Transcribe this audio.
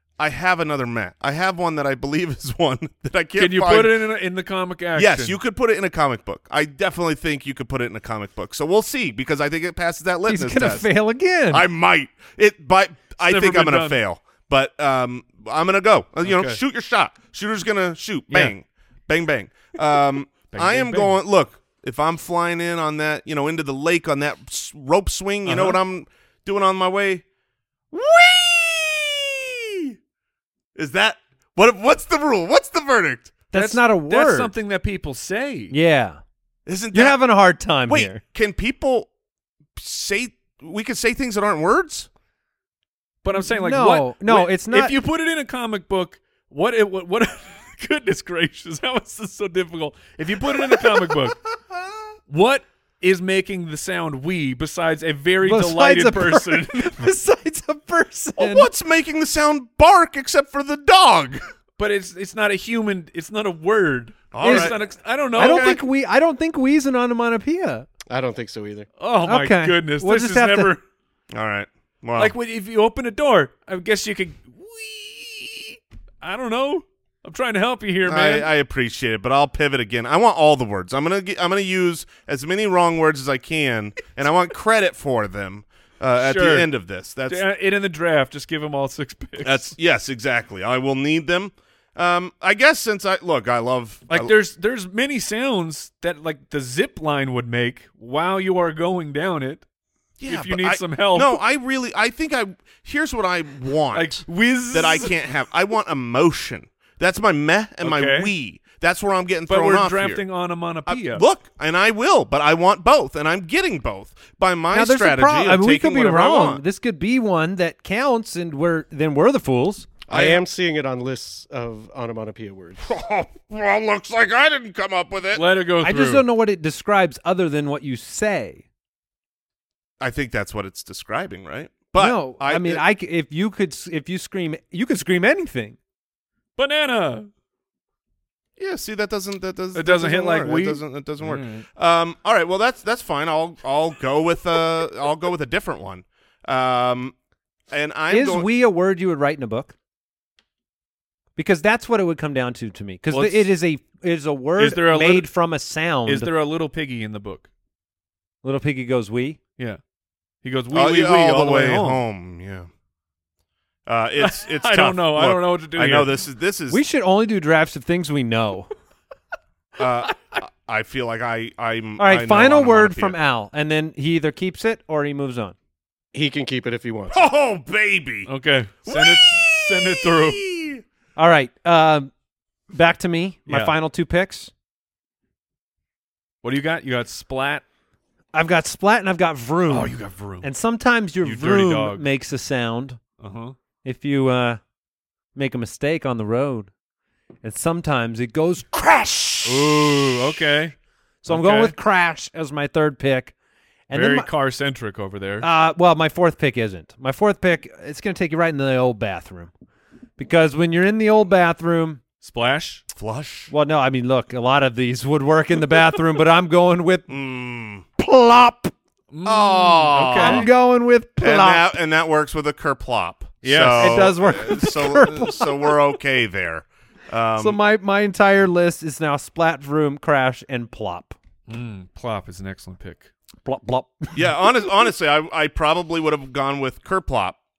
I have another Met. I have one that I believe is one that I can't. can you find. put it in, a, in the comic action? Yes, you could put it in a comic book. I definitely think you could put it in a comic book. So we'll see because I think it passes that He's litmus gonna test. fail again. I might. It but I never think I'm been gonna done. fail. But um I'm gonna go. Uh, You know, Okay. shoot your shot. Shooter's gonna shoot. Yeah. Bang. Bang bang. Um Bang, I bang, am bang. going look, if I'm flying in on that, you know, into the lake on that s- rope swing, you know Uh-huh. what I'm doing on my way? Whee! Is that what? What's the rule? What's the verdict? That's, not a word. That's something that people say. Yeah. Isn't You're that- having a hard time Wait, here. can people say we can say things that aren't words? But I'm saying like No, what? no, what- it's not- If you put it in a comic book, what it what, what goodness gracious, how is this so difficult? If you put it in a comic book, what is making the sound we besides a very Besides delighted a per- person? besides a person. Well, what's making the sound bark except for the dog? but it's it's not a human, it's not a word. All It's right. not a- I don't know. I don't think we. I don't think we's an onomatopoeia. I don't think so either. Oh my Okay. goodness. We'll this just is have to- never All right. Well, Like when, if you open a door, I guess you could. Wee- I don't know. I'm trying to help you here, I, man. I appreciate it, but I'll pivot again. I want all the words. I'm gonna get, I'm gonna use as many wrong words as I can, and I want credit for them uh, at Sure. the end of this. That's Uh, it in the draft. Just give them all six picks. that's yes, exactly. I will need them. Um, I guess since I look, I love like I- there's there's many sounds that like the zip line would make while you are going down it. if you but need I- some help, No, I really, I think I. Here's what I want. like whiz that I can't have. I want emotion. That's my meh and Okay. my we. That's where I'm getting But thrown we're off drafting here. on a I- monopoeia. Uh, look, and I will, but I want both, and I'm getting both by my now there's strategy. a problem. of I mean, we taking could be whatever I wrong. want. This could be one that counts, and we're then we're the fools. I am seeing it on lists of onomatopoeia words. Oh, well, looks like I didn't come up with it. let it go. I just don't know what it describes other than what you say. I think that's what it's describing, right? But no, I, mean, uh, it- I c- if you could s- if you scream, you could scream anything. Banana. yeah. See, that doesn't that does It doesn't hit like work. we- It doesn't it doesn't work. Mm. Um. All right. Well, that's that's fine. I'll I'll go with uh I'll go with a different one. Um. And I'm is going- we a word you would write in a book? Because that's what it would come down to to me. Because Well, it is a it is a word Is there a made lit- from a sound. Is there a little piggy in the book? little piggy goes we? Yeah. He goes wee Oh, wee yeah, wee all the way, home. Yeah. Uh, it's it's. I tough. don't know. I Look, don't know what to do I know here. this is this is. We should only do drafts of things we know. uh, I- I feel like I I'm. All I know right, final word onomatopoeia. from Al, and then he either keeps it or he moves on. He can keep it if he wants. Oh baby. Okay. Send it. Send it through. Whee! All right, um, back to me. My Yeah. final two picks. What do you got? You got splat. I've got splat and I've got vroom. Oh, you got vroom. and sometimes your You dirty dog. vroom makes a sound. Uh huh. if you uh, make a mistake on the road. And sometimes it goes crash. Ooh. Okay. So I'm going okay. with crash as my third pick. And Very then my, car centric over there. uh, well, my fourth pick isn't. My fourth pick, it's going to take you right into the old bathroom. Because when you're in the old bathroom, Splash. Flush. well, no, I mean, look, a lot of these would work in the bathroom, but I'm going with Mm. plop. Oh. okay. Mm, I'm going with plop. And that and that works with a kerplop. Yes. So, It does work uh, with a So kerplop. so we're okay there. Um, so my, my entire list is now splat, vroom, crash, and plop. Mm, plop is an excellent pick. Plop, plop. yeah. Honest, honestly, I I probably would have gone with kerplop